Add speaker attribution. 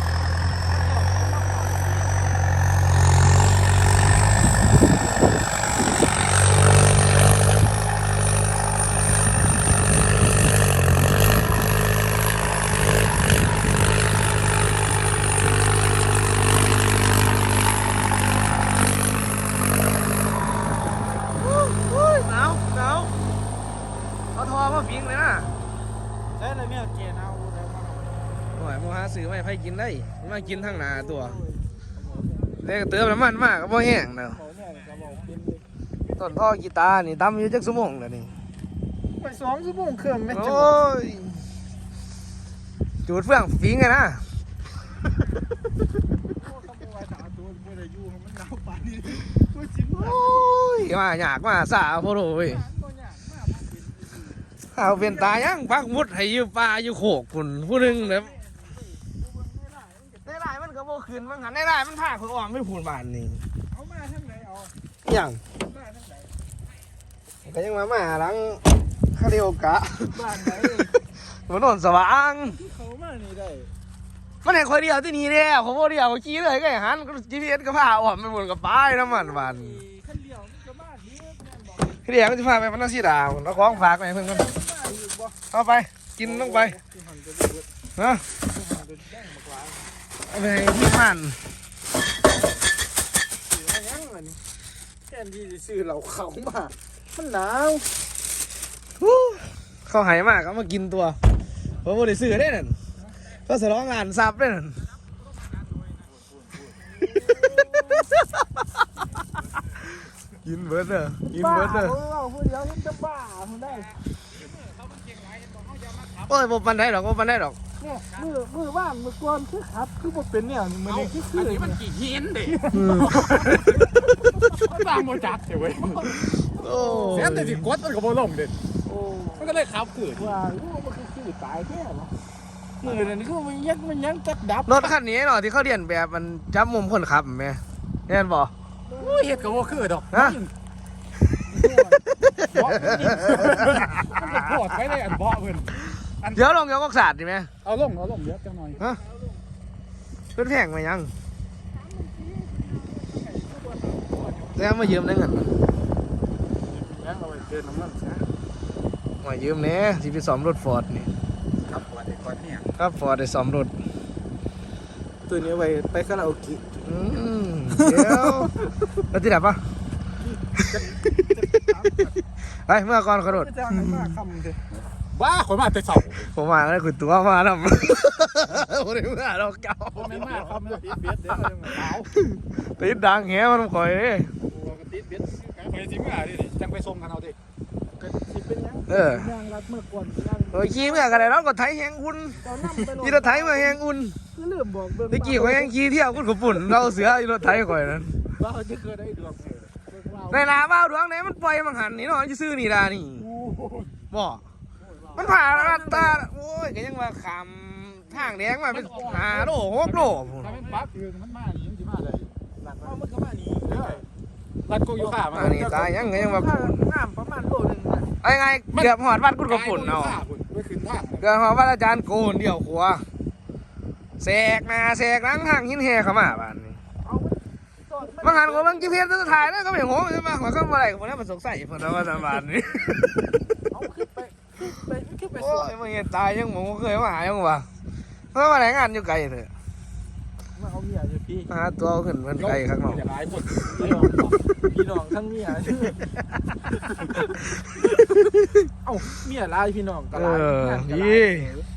Speaker 1: หนาวหนาว เอาทอมาพิงเลยนะ
Speaker 2: แล้วอะไรเนี่ยเกียร์เอาแล้วมา
Speaker 1: โอ้น่อยมาหาซื้อไม่ไผกินได้มากินทั้งหนาตัวเด็กเติมน้ำมันมากก็บ่แห้งนะ
Speaker 2: เขาเนี่ยก็บอกเป็น
Speaker 1: ต้นท่อกีตาร์นี่ตำอยู่จักชั่วโมงแล้วนี่
Speaker 2: ไปสองชั่วโมงเครื่องไม่
Speaker 1: โอ
Speaker 2: จุด้
Speaker 1: ยจูดเฟื่องฟิงไงนะโอ้ยมาอยากมาสาพ่อโอ้ย เอาเป็นตายังพักมุดให้อยู่ป่าอยู่โขกคุณผู้หนึงแบบได้ไรมันก็บ่ขึ้นมันหันได้ไรมันพาเขาออมไม่พูนบานนี่
Speaker 2: เอามาทางไหนเอา
Speaker 1: อหย่าง
Speaker 2: มาทางไหน
Speaker 1: ก็ยังมามาหลังคาริโอกะ
Speaker 2: บ้านไหน
Speaker 1: ถนนสว่าง
Speaker 2: ที่เขามานี่ได้
Speaker 1: มันเห็นคนเดียวที่นี่แล้วผมว่าเดียวขี่เลยก็อย่างนั้นจีพีเอสก็พาออมไปหมดกับป้ายน้ำมันวัน
Speaker 2: ขั้นเดียวมันก็มาที่แม่นบอก
Speaker 1: เดี๋ยวก็จะพาไปมันน่าสีดาวแล้วของฝากไปให้เพื่อนกัน
Speaker 2: มาอยู่บ่
Speaker 1: เอาไป กินลงไป
Speaker 2: ที่หันจะดู
Speaker 1: นะ
Speaker 2: ที่หันจะแจ้งมากว่า
Speaker 1: เอาไปให้ที่มัน
Speaker 2: ซื้อมายังอันนี้แทนที่จะซื้อเหล้าเขามามันหนาว
Speaker 1: ฮู้เขาหายมากเขามากินตัวผมบ่ได้ซื้อได้นั่นก็สร้องงานซับได้นั่นกินเบิร์ดเด้อกิน
Speaker 2: บ้า
Speaker 1: เบิร์ดเด้อ
Speaker 2: เราพูดเดียวมันจะบ้ามันได้
Speaker 1: โอ้ยบ่ปันได้ดอกบ่ปันได้ดอก
Speaker 2: เนี่ยมือมือว่างมือก่อนคือครับคือบ่เป็นเนี่ยมันนี่คือคือ
Speaker 3: อันนี้มันกี่หินเด็มันบางโมจักเดี๋ยวเว้ย
Speaker 1: โอ้
Speaker 3: เสียแต่สิกดมันก็บ่ลงเด็ด
Speaker 2: โอ้
Speaker 3: มันก็เลยขับขืน
Speaker 2: ว่าลูกมันคือคือตายแค่เหรอมือนั่นคือมันยังมันยังจักดับ
Speaker 1: รถคันนี้เนาะที่เขาเรียนแบบมันจับมุมคนขับแม่เรียนบ่
Speaker 3: โอ้ยเฮ็ดก็บ่คือดอก
Speaker 1: ฮะ
Speaker 3: เบาะมันยิ่งมันจะโคตรไปเลยอันเบาะเพิ่น
Speaker 1: เดี๋ยวลงยกกศาสตร์ดิแม่
Speaker 3: เอาลงเอาลงเดี๋ยวจังหน่อย
Speaker 1: เพิ่นแพงมายังแล้วมายืมได้เงิน
Speaker 3: แล้วเอาไปเดินน้ำมันซะ
Speaker 1: มายืมแหน่สิไปซ่อมรถฟอร์ดนี่
Speaker 3: ครับปวดไอ้ก้อนเนี่ย
Speaker 1: ครับฟอร์ดได้ซ่อมรถ
Speaker 2: ตัวนี้ไปไปคาราโอเกะ
Speaker 1: อืมเดี๋ยวแล้วที่ไหนปะไปเมื่อก่อนขอโทษ
Speaker 2: ไม่จ้างให้มาคำเถ อะ
Speaker 3: บ้าคนมาแต่เสา
Speaker 1: ผมมาแล้วคุณตัวมาแล้วผมได้เมื่อเราเก่า
Speaker 3: คนไม่มาคำเลยติดเบ็ดเดี๋ยวมันหนาว
Speaker 1: ติดดังแหมันคอยเด้
Speaker 3: ติดเบ็ดไปจริงอะดิจังไปส่งกันเอาดิ
Speaker 2: ก็สิเป็นยัง
Speaker 1: เออ
Speaker 2: ยังรัดเมื่อก่อนยัง
Speaker 1: โอ้ยขี่เมื่อกันเลยเราก็ไทยแหงอุ่น
Speaker 2: ตอนนั่งไป
Speaker 1: ขี่รถไทยมาแหงอุ่น
Speaker 2: ก็เริ่มบอกเบิ่ง
Speaker 1: ตะกี้เขาแหงขี่เที่ยวคุณขปุ่นเราเสืออยู่รถไทยก่อยนั้น
Speaker 2: ว่าเขาจะเกิดได้ดวงเบิ่งว่า
Speaker 1: ในนาบ้าวดวงไหนมันปล่อยมังหันนี่เนาะจะซื้อนี่ดานี่บ่ มันผ่านรัดตาโอ้ยก็ยังว่าคำทางแดงมาเป็นหาโลหกโลพุ่น
Speaker 3: ถ้าเป็นปั๊บคือมันมาหนีมันสิมาได้
Speaker 2: เอามันก็มานี่
Speaker 3: เด้อรัดกูอยู่ข้ามา
Speaker 1: อันนี้ตายยังก็ยังว่า
Speaker 2: ถ้าน้ำประมาณโลนึงนะ
Speaker 1: ไอ้ไงเกือบหอดวัดกุดขปุ่นเอา
Speaker 3: ไม่ขึ้นทาง
Speaker 1: เกือบหอดวัดอาจารย์โกนเดียวขัวแสกหนาแสกหลังทางหินแห่เข้ามาบ้านนี้
Speaker 2: เอามันตอน
Speaker 1: บางหันก็บางจีเพียนจะถ่ายแล้วก็ไม่โหใช่ไหมหัวก็อะไรก็บ่ได้มาสงสัยเพิ่นว่าสบานนี้
Speaker 2: เอาขึ้นไปขึ้น ไปขึ้นไป
Speaker 1: โอ้
Speaker 2: สวย
Speaker 1: ยมึงเห็นตายยังผมเคยมาหายังวะเพราะว่าไหนงานอยู่ไกลเถอะ
Speaker 2: มาเอาเมียอยู่พี่
Speaker 1: หาตัวขึ้นมันไกลข้างนอก
Speaker 3: อย่าร้ายคน
Speaker 2: พี่น้องพี่น้องทั้งเมียเอ้าเมียหลายพี่น้องก็
Speaker 1: เอ
Speaker 2: หลาย
Speaker 1: องา
Speaker 2: นก็หลา
Speaker 1: ดี
Speaker 2: ย